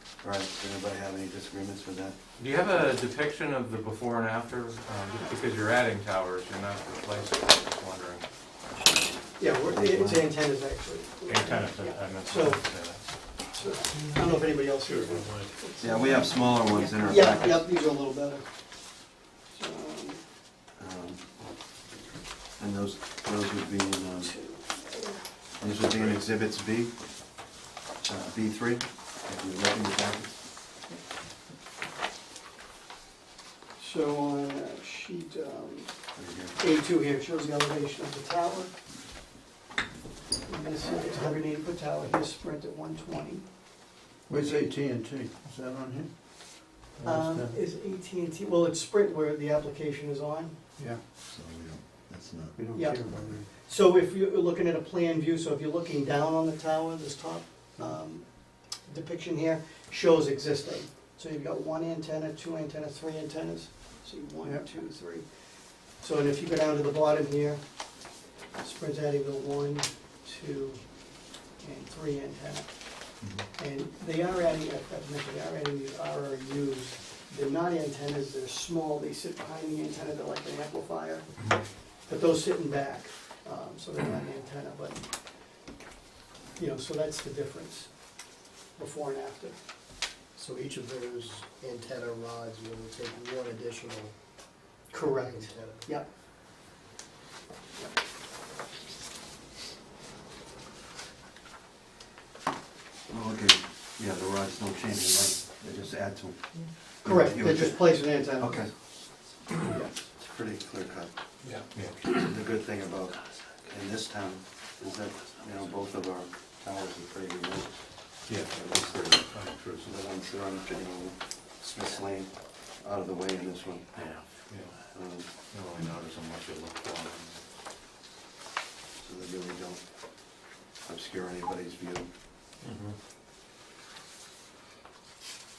All right, does anybody have any disagreements with that? Do you have a depiction of the before and after? Um, Just because you're adding towers, you're not replacing, I'm just wondering. Yeah, we're- it's antennas actually. Antennas, uh, I I meant to say So, I don't know if anybody else here. Yeah, we have smaller ones in our Yeah, package. yeah, these are a little better. So, um, Um, And those, those would be in, um, two, these would be in exhibits B, uh, B three, if you look in the package. So on uh, sheet um, There you go. A2 here, it shows the elevation of the tower. And This is 180 foot tower, here's Sprint at 120. Where's AT&T? Is that on here? Um, Is Where's AT&T, well, it's Sprint where the application is on. the- Yeah, So we don't, that's not, we don't Yeah. care about it. So if you're looking at a plan view, so if you're looking down on the tower, this top um, depiction here shows existing. So you've got one antenna, two antennas, three antennas, see one, Yep. two, three. So and if you go down to the bottom here, Sprint Abbeville, one, two, and three antenna. Mm-hmm. And they are adding, I forgot to mention, they are adding these RRUs. They're not antennas, they're small, they sit behind the antenna, they're like an amplifier. But those sitting back, um, so they're not an antenna, but, you know, so that's the difference, before and after. So each of those antenna rods will take one additional antenna. Correct. Yep. oh, okay, yeah, the rods don't change in length, they just add to them. Correct, You they would- just place an antenna. Okay. It's pretty clear cut. Yeah. that. The good thing about in this town is that, you know, both of our towers are pretty remote. Yeah. At least they're, the ones that aren't, you know, Smith Lane, out of the way in this one. Yeah. You Um, don't really notice unless you look down. So they really don't obscure anybody's view.